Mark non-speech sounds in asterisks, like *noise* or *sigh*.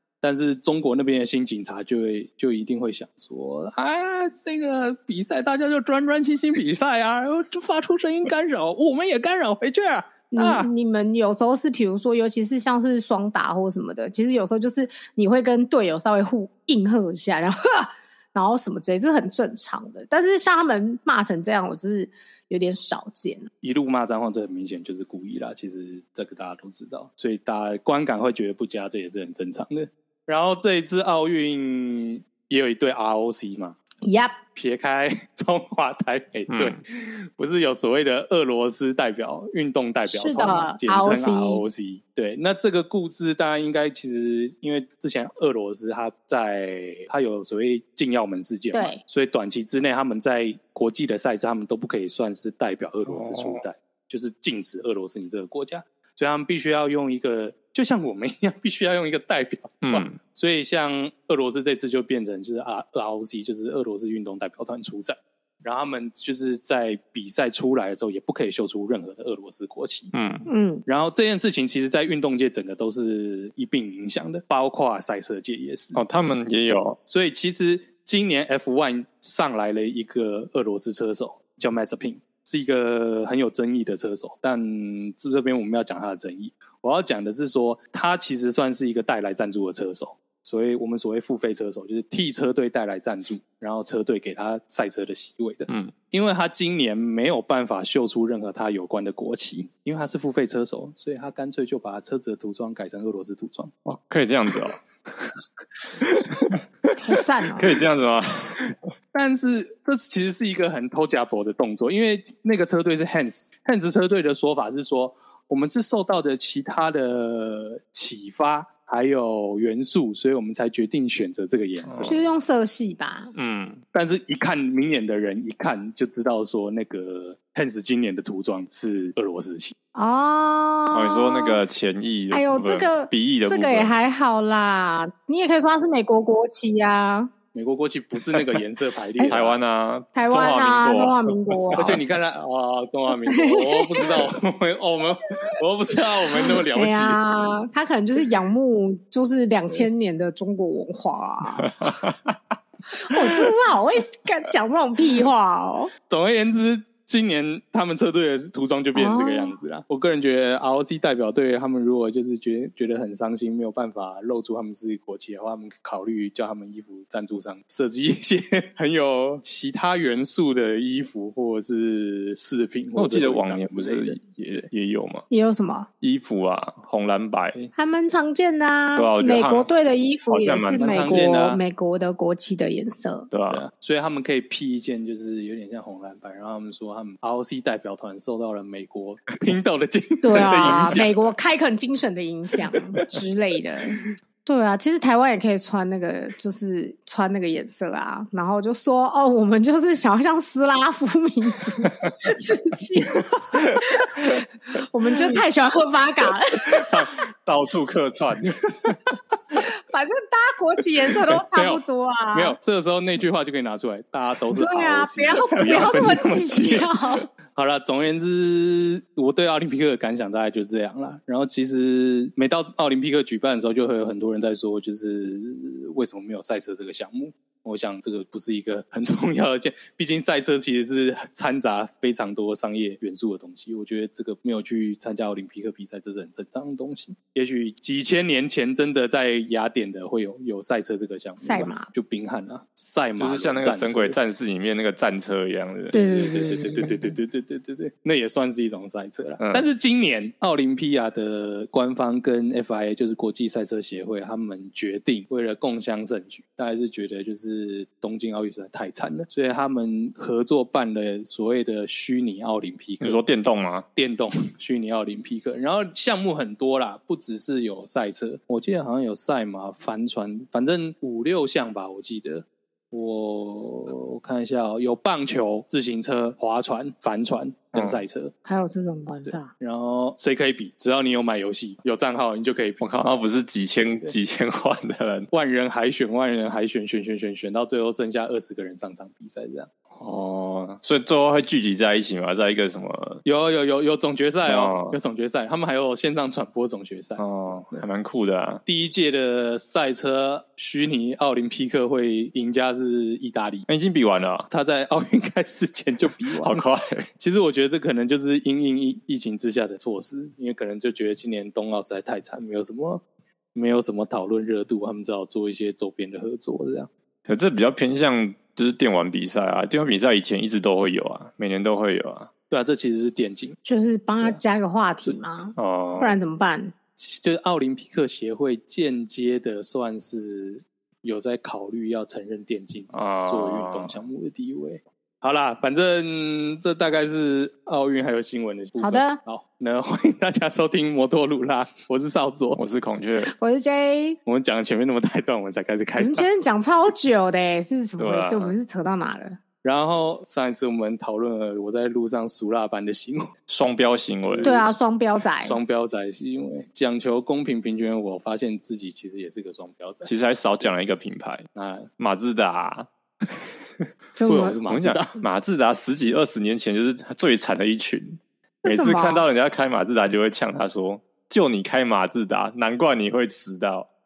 但是中国那边的新警察就会就一定会想说啊，这个比赛大家就专专心心比赛啊，然后就发出声音干扰，我们也干扰回去啊。你啊你们有时候是，比如说，尤其是像是双打或什么的，其实有时候就是你会跟队友稍微互应和一下，然后 *laughs* 然后什么之类，这是很正常的。但是像他们骂成这样，我就是有点少见。一路骂脏话，这很明显就是故意啦。其实这个大家都知道，所以大家观感会觉得不佳，这也是很正常的。然后这一次奥运也有一对 ROC 嘛， Yep，撇开中华台北队，不是有所谓的俄罗斯代表运动代表是的团嘛，简称啊 ROC ROC。对，那这个故事大家应该其实因为之前俄罗斯它在它有所谓禁药门事件嘛对，所以短期之内他们在国际的赛事他们都不可以算是代表俄罗斯出哦赛，就是禁止俄罗斯你这个国家，所以他们必须要用一个就像我们一样，必须要用一个代表团。嗯，所以像俄罗斯这次就变成就是啊 ROC，就是俄罗斯运动代表团出战，然后他们就是在比赛出来的时候也不可以秀出任何的俄罗斯国旗。嗯，嗯，然后这件事情其实，在运动界整个都是一并影响的，包括赛车界也是。哦，他们也有，所以其实今年 F1 上来了一个俄罗斯车手叫 Mazepin，是一个很有争议的车手，但这这边我们要讲他的争议。我要讲的是说，他其实算是一个带来赞助的车手，所以我们所谓付费车手就是替车队带来赞助，然后车队给他赛车的席位的。嗯，因为他今年没有办法秀出任何他有关的国旗，因为他是付费车手，所以他干脆就把车子的涂装改成俄罗斯涂装。哦，可以这样子 *laughs* 哦，好赞哦可！以这样子吗？但是这其实是一个很偷假博的动作，因为那个车队是 Hans Hans 车队的说法是说，我们是受到的其他的启发还有元素，所以我们才决定选择这个颜色。哦就是用色系吧，嗯，但是，一看明眼的人一看就知道说，那个 Hans 今年的涂装是俄罗斯系。哦哦，你说那个前翼的部分，哎呦，这个鼻翼的部这分，个也还好啦，你也可以说它是美国国旗啊，美国国旗不是那个颜色排列的， *laughs* 台湾啊，台湾啊，中中华华民民国，而且你看他啊，中华民国，我不知道，我们哦我们我不知道我们那么了对解。哎呀，他可能就是 *laughs* 仰慕，就是两千年的中国文化 *laughs* 啊。我、真的是好会敢讲这种屁话哦！总而言之，今年他们车队的涂装就变哦成这个样子啦。我个人觉得 ROC 代表队他们如果就是觉觉得很伤心，没有办法露出他们自己国旗的话，他们考虑叫他们衣服赞助商设计一些 *laughs* 很有其他元素的衣服或者是饰品我或者记是得徽章往年不之类的是也也有吗？也有什么衣服啊，红蓝白，还蛮常见的啊，对啊我觉得美他国队的衣服好也像是蛮常美见国、的啊美国的国旗的颜色。对吧、对啊，所以他们可以披一件就是有点像红蓝白，然后他们说他们 ROC 代表团受到了美国 *laughs* 拼斗的精神的对啊影，响。美国开垦精神的影 *laughs* 响之类的。对啊，其实台湾也可以穿那个，就是穿那个颜色啊，然后就说哦，我们就是想要像斯拉夫民 *laughs* 族致 *laughs* 敬，我们就太喜欢喝八嘎 *laughs* 了， *laughs* 到处客串，反正大家国旗颜色都差不多啊，没有，这个时候那句话就可以拿出来，大家都是 ROC 对啊，不要不不要要这分么那么计细较，好了，总而言之，我对奥林匹克的感想大概就这样啦。然后其实每到奥林匹克举办的时候，就会有很多人在说，就是为什么没有赛车这个项目？我想这个不是一个很重要的件， *laughs* 毕竟赛车其实是掺杂非常多商业元素的东西。我觉得这个没有去参加奥林匹克比赛，这是很正常的东西。也许几千年前真的在雅典的会有有赛车这个项目吧，啊赛马就冰汉啊，赛马就是像那个战《车神鬼战士》里面那个战车一样的。对对对对对对对对对对对对，那也算是一种赛车啦。嗯但是今年奥林匹亚的官方跟 FIA 就是国际赛车协会，他们决定为了共襄盛举，大概是觉得就是是东京奥运实在太惨了，所以他们合作办了所谓的虚拟奥林匹克你，说电动吗？电动 *laughs* 虚拟奥林匹克，然后项目很多啦，不只是有赛车，我记得好像有赛马、帆船，反正五六项吧，我记得。我我看一下、哦，有棒球、自行车、划船、帆船跟嗯赛车，还有这种玩法，然后谁可以比？只要你有买游戏、有账号，你就可以比。我靠，那不是几千几千万的人万人海选，万人海选，选选选选，到最后剩下二十个人上场比赛，这样。哦，所以最后会聚集在一起嘛，在一个什么？有有有有总决赛哦哦，有总决赛，他们还有线上转播总决赛。哦，还蛮酷的啊。第一届的赛车虚拟奥林匹克会赢家是意大利，那已经比完了啊，他在奥运开始前就比好完。快！其实我觉得这可能就是因应疫疫情之下的措施，因为可能就觉得今年冬奥实在太惨，没有什么没有什么讨论热度，他们只好做一些周边的合作这样。可 *laughs* 这比较偏向就是电玩比赛啊，电玩比赛以前一直都会有啊，每年都会有啊。对啊，这其实是电竞，就是帮他加一个话题嘛，哦不，然怎么办？就是奥林匹克协会间接的算是有在考虑要承认电竞啊，作为运动项目的地位。好啦，反正这大概是奥运还有新闻的部分。好的好，那欢迎大家收听摩托鲁拉， *laughs* 我是少佐。我是孔雀，我是 J，我们讲了前面那么大一段，我们才开始我开们始今。天讲超久的欸，是怎么回事？对啊我们是扯到哪了？然后上一次我们讨论了我在路上俗辣般的行为，双标行为。对啊，双标仔，双标仔行为，讲求公平平权，我发现自己其实也是个双标仔。其实还少讲了一个品牌，那马自达啊、就不然我我们是我马跟你自讲 *laughs* 达，，马自达十几二十年前就是最惨的一群，为每什么次看到人家开马自达就会呛他说：“就你开马自达， *laughs* 难怪你会迟到。